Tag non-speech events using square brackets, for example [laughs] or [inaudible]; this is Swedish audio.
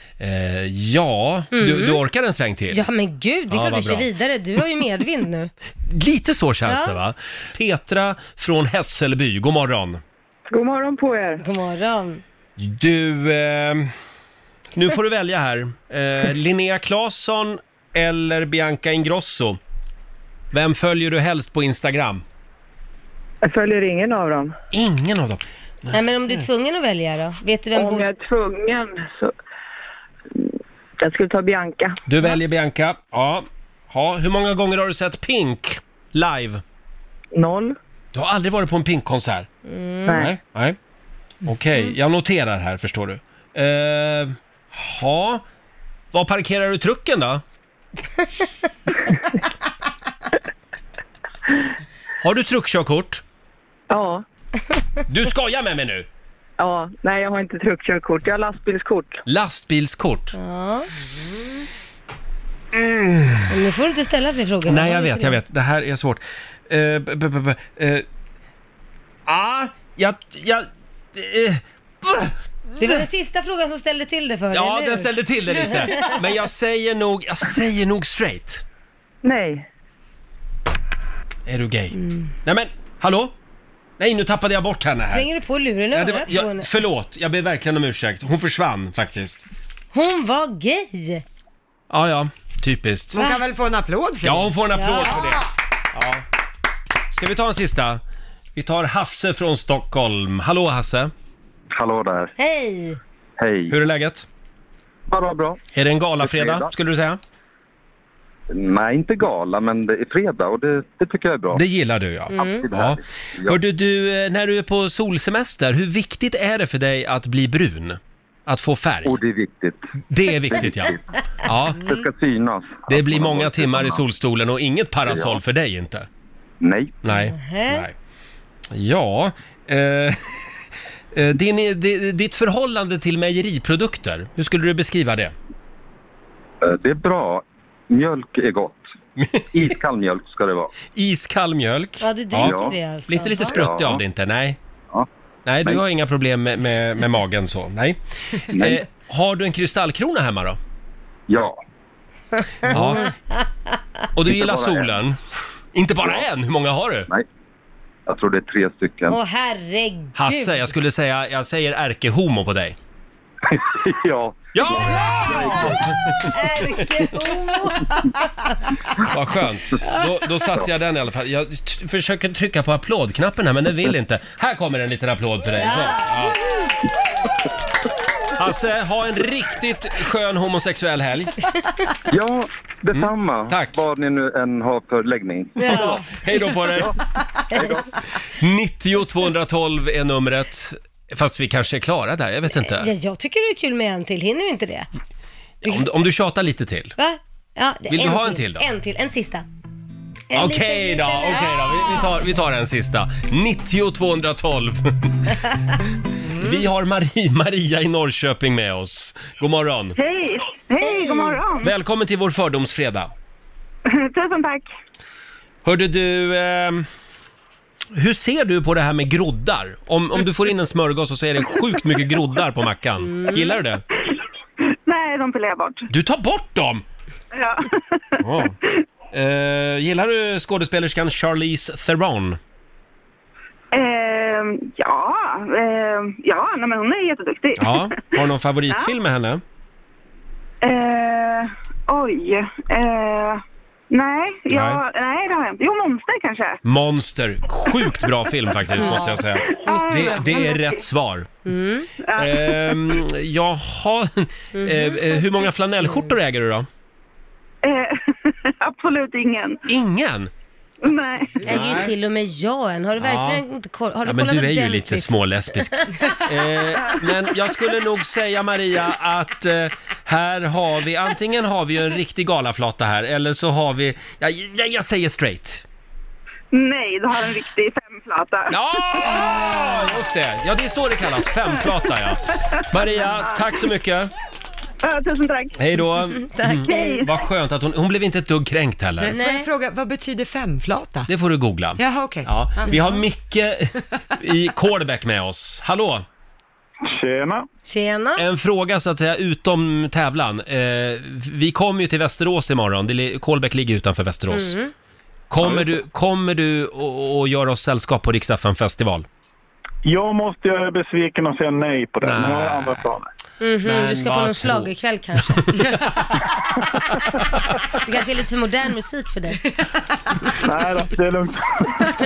Eh, ja, du, Mm. du orkar en sväng till? Ja men gud, det är Ja, klart vad du kör bra. vidare. Du har ju [laughs] medvind nu. Lite så känns Ja. det va? Petra från Hässelby, god morgon. God morgon på er. God morgon. Du, eh, nu får du välja här. Eh, Linnea Claesson eller Bianca Ingrosso? Vem följer du helst på Instagram? Jag följer ingen av dem. Ingen av dem? Nej men om du är tvungen att välja då? Vet du vem Om bor... jag är tvungen så... Jag skulle ta Bianca. Du väljer Bianca. Ja. ja. Hur många gånger har du sett Pink live? Noll. Du har aldrig varit på en Pink-konsert? Mm. Nej. Nej. Okej, jag noterar här förstår du. Eh, Ja, var parkerar du trucken då? Har du truckkörkort? Ja. Du skojar med mig nu! Ja, nej jag har inte truckkörkort, jag har lastbilskort. Lastbilskort. Ja. Mm. Nu får du inte ställa fler frågor. Nej, jag vet, jag vet. Det här är svårt. Eh, b- b- b- eh, ah, jag... jag eh, Det var den sista frågan som ställde till det för dig, ja, eller hur? den ställde till det lite. Men jag säger nog, jag säger nog straight. Nej. Är du gay? Nej men, hallå? Nej, nu tappade jag bort henne här. Slänger du på luren i Ja, det örat var, på henne? jag, förlåt, jag ber verkligen om ursäkt. Hon försvann faktiskt. Hon var gay! Ja, ja, typiskt. Hon kan väl få en applåd för det? Ja, hon får en applåd Ja. för det. Ja. Ska vi ta en sista? Vi tar Hasse från Stockholm. Hallå Hasse! Hallå där. Hej! Hej. Hur är läget? Bara bra. Är det en Det är galafredag, fredag. skulle du säga? Nej, inte gala, men det är fredag och det, det tycker jag är bra. Det gillar du ja. Mm. ja. Hörde du, eh, när du är på solsemester, hur viktigt är det för dig att bli brun? Att få färg? Och det är viktigt. Det är viktigt ja. ja. Det ska synas. Det blir många timmar i solstolen och inget parasoll Ja. för dig inte. Nej. Nej. Nej. Ja, eh, eh, [laughs] din, eh, di- ditt förhållande till mejeriprodukter, hur skulle du beskriva det? Eh, Det är bra. Mjölk är gott. Iskall mjölk ska det vara. Iskall mjölk? Ja, du dricker det alltså. Lite, lite spruttig Ja. av det inte, nej. Nej, du har inga problem med, med, med magen så, nej. Nej. Eh, har du en kristallkrona hemma då? Ja. Ja. Och du Inte gillar bara solen? Inte bara en, hur många har du? Nej. Jag tror det är tre stycken. Åh herregud! Hasse, jag skulle säga, jag säger ärkehomo på dig. [laughs] ja. Ja! Ärkehomo! Vad skönt. Då, då satte jag den i alla fall. Jag t- försöker trycka på applådknappen här, men den vill inte. Här kommer en liten applåd för dig. Så, Ja. Hasse, ha en riktigt skön homosexuell helg. Ja, detsamma. Tack. Vad ni nu än har för läggning. Ja. Hej då på dig! 90 212 är numret. Fast vi kanske är klara där, jag vet Ja, inte. jag tycker det är kul med en till, hinner vi inte det? Om, om du tjatar lite till. Va? Ja, det- Vill du ha en till då? En till, en sista. En Okej liten, då, liten- okej då. Vi, vi, tar, vi tar en sista. 90 212. Vi har Marie, Maria i Norrköping med oss. God morgon. Hej! Hej, god morgon! Välkommen till vår fördomsfredag. Tusen tack! Hörde du, ehm, hur ser du på det här med groddar? Om, om du får in en smörgås och så är det sjukt mycket groddar på mackan. Mm. Gillar du det? Nej, de pilar jag bort. Du tar bort dem! Ja. Ja. Eh, gillar du skådespelerskan Charlize Theron? [laughs] Ehm, ja, ehm, ja nej, men hon är jätteduktig. Ja. Har du någon favoritfilm med henne? Ehm, oj. Ehm, nej, jag, nej. det har jag inte. Jo, Monster kanske. Monster. Sjukt bra film faktiskt, måste jag säga. Ja, Det, det är men- rätt svar. Mm. Ja. Mhm. Ehm, jaha, Eh, eh, hur många flanellskjortor äger du då? Ehm, [laughs] absolut ingen. Ingen? Nej. Äger ju till och med jag en. Har du Ja. verkligen inte koll? Har du Ja, men kollat typ? du är ju ordentligt? [laughs] lite smålesbisk. Eh, men jag skulle nog säga Maria att eh, här har vi, antingen har vi ju en riktig galaflata här eller så har vi, jag, jag, jag säger straight. Nej, du har en riktig femflata. Ja, just det. Ja, det är så det kallas, femflata ja. Maria, tack så mycket. tusen tack. Hej då. Tack. Mm, Vad skönt att hon, hon blev inte ett dugg kränkt Men heller. får jag fråga, vad betyder femflata? Det får du googla. Jaha, okej. Ja, vi har Mm. Micke i Kolbäck med oss. Hallå! Tjena! Tjena! En fråga så att säga utom tävlan. Eh, vi kommer ju till Västerås imorgon. Det li- Kolbäck ligger utanför Västerås. Mm. Kommer du, kommer du och, och göra oss sällskap på Rix FM festival? Jag måste göra er besviken och säga nej på den. Jag har andra planer. Mhm, Men du ska på vad någon tråkigt. schlagerkväll [laughs] kanske? det kanske är lite för modern musik för dig. Nej då, det är lugnt.